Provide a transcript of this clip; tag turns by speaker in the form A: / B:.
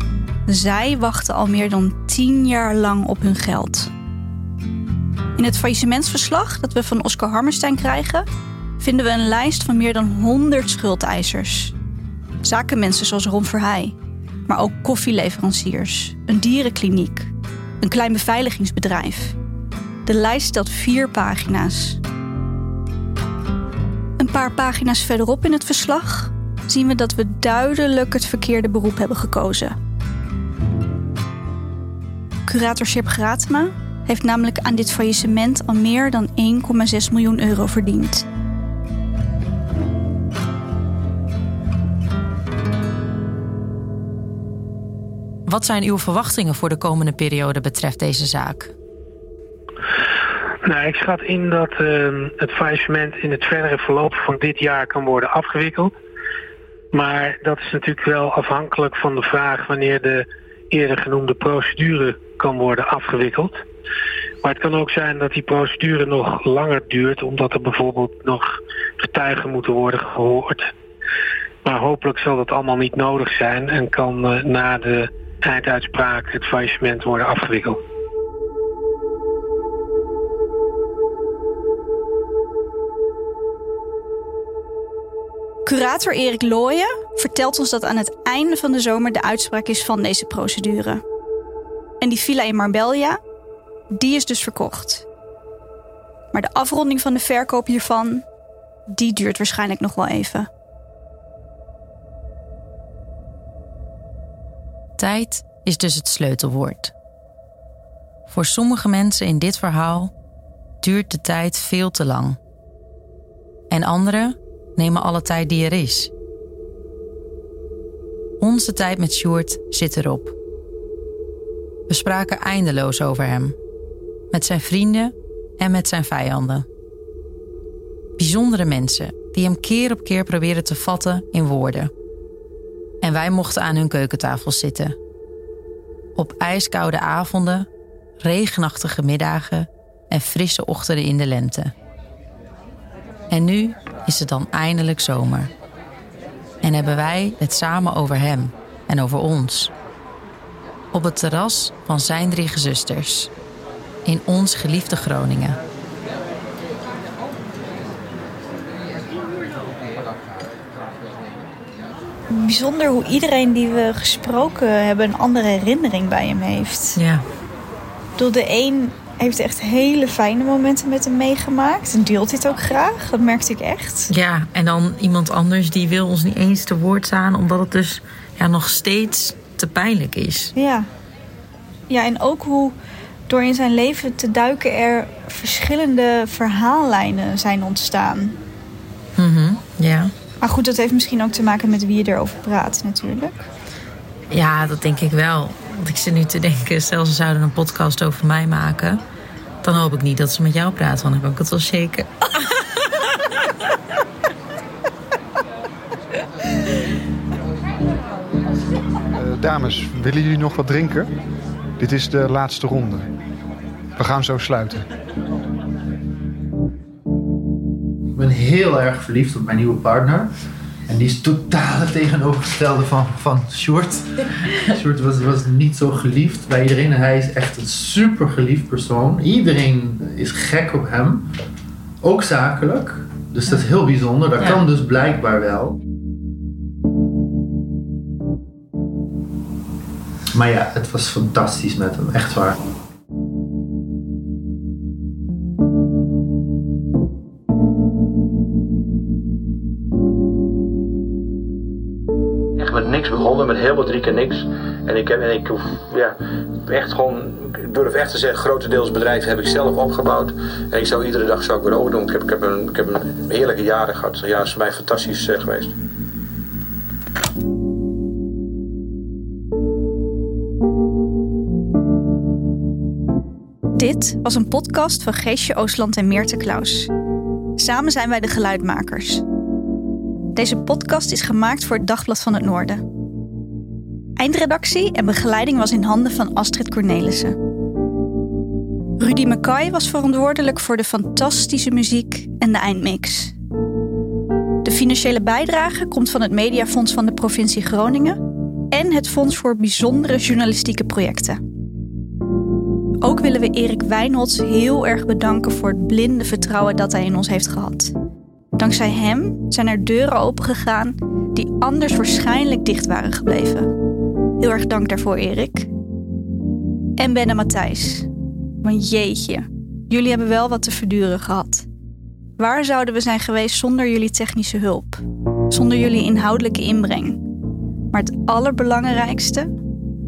A: Zij wachten al meer dan tien jaar lang op hun geld. In het faillissementsverslag dat we van Oscar Hammerstein krijgen, vinden we een lijst van meer dan 100 schuldeisers. Zakenmensen zoals Ron Verheij, maar ook koffieleveranciers, een dierenkliniek, een klein beveiligingsbedrijf. De lijst stelt vier pagina's. Een paar pagina's verderop in het verslag zien we dat we duidelijk het verkeerde beroep hebben gekozen. Curator Sip Gratema heeft namelijk aan dit faillissement al meer dan 1,6 miljoen euro verdiend.
B: Wat zijn uw verwachtingen voor de komende periode betreft deze zaak?
C: Nou, ik schat in dat uh, het faillissement in het verdere verloop van dit jaar kan worden afgewikkeld. Maar dat is natuurlijk wel afhankelijk van de vraag wanneer de eerder genoemde procedure kan worden afgewikkeld. Maar het kan ook zijn dat die procedure nog langer duurt, omdat er bijvoorbeeld nog getuigen moeten worden gehoord. Maar hopelijk zal dat allemaal niet nodig zijn en kan uh, na de einduitspraak het faillissement worden afgewikkeld.
A: Curator Erik Looyen vertelt ons dat aan het einde van de zomer de uitspraak is van deze procedure. En die villa in Marbella, die is dus verkocht. Maar de afronding van de verkoop hiervan, die duurt waarschijnlijk nog wel even.
B: Tijd is dus het sleutelwoord. Voor sommige mensen in dit verhaal duurt de tijd veel te lang. En anderen nemen alle tijd die er is. Onze tijd met Sjoerd zit erop. We spraken eindeloos over hem, met zijn vrienden en met zijn vijanden. Bijzondere mensen die hem keer op keer proberen te vatten in woorden. En wij mochten aan hun keukentafel zitten. Op ijskoude avonden, regenachtige middagen en frisse ochtenden in de lente. En nu is het dan eindelijk zomer. En hebben wij het samen over hem en over ons. Op het terras van zijn drie gezusters. In ons geliefde Groningen.
A: Bijzonder hoe iedereen die we gesproken hebben een andere herinnering bij hem heeft.
B: Ja.
A: Door de een heeft echt hele fijne momenten met hem meegemaakt. En deelt dit ook graag. Dat merkte ik echt.
B: Ja, en dan iemand anders die wil ons niet eens te woord staan... omdat het dus ja, nog steeds te pijnlijk is.
A: Ja. Ja, en ook hoe door in zijn leven te duiken... er verschillende verhaallijnen zijn ontstaan.
B: Mm ja.
A: Maar goed, dat heeft misschien ook te maken met wie je erover praat natuurlijk.
B: Ja, dat denk ik wel. Want ik zit nu te denken, stel ze zouden een podcast over mij maken... dan hoop ik niet dat ze met jou praten, want dan heb ik het wel zeker.
D: dames, willen jullie nog wat drinken? Dit is de laatste ronde. We gaan zo sluiten.
E: Ik ben heel erg verliefd op mijn nieuwe partner. En die is totaal het tegenovergestelde van, van Sjoerd. Sjoerd was, was niet zo geliefd bij iedereen. En hij is echt een super geliefd persoon. Iedereen is gek op hem. Ook zakelijk. Dus dat is heel bijzonder. Dat kan dus blijkbaar wel. Maar ja, het was fantastisch met hem. Echt waar.
F: met niks begonnen, met helemaal drie keer niks. En ik heb, ja, echt gewoon, durf echt te zeggen, grotendeels bedrijf heb ik zelf opgebouwd. En ik zou iedere dag zou ik weer overdoen. Ik heb, ik heb, een, heerlijke jaren gehad. Ja, is voor mij fantastisch uh, geweest.
A: Dit was een podcast van Geesje Oostland en Meerte Klaus. Samen zijn wij de geluidmakers. Deze podcast is gemaakt voor het Dagblad van het Noorden. Eindredactie en begeleiding was in handen van Astrid Cornelissen. Rudy McKay was verantwoordelijk voor de fantastische muziek en de eindmix. De financiële bijdrage komt van het Mediafonds van de provincie Groningen en het Fonds voor Bijzondere Journalistieke Projecten. Ook willen we Erik Wijnholz heel erg bedanken voor het blinde vertrouwen dat hij in ons heeft gehad. Dankzij hem zijn er deuren opengegaan die anders waarschijnlijk dicht waren gebleven. Heel erg dank daarvoor, Erik. En Ben en Matthijs. Want jeetje, jullie hebben wel wat te verduren gehad. Waar zouden we zijn geweest zonder jullie technische hulp? Zonder jullie inhoudelijke inbreng? Maar het allerbelangrijkste,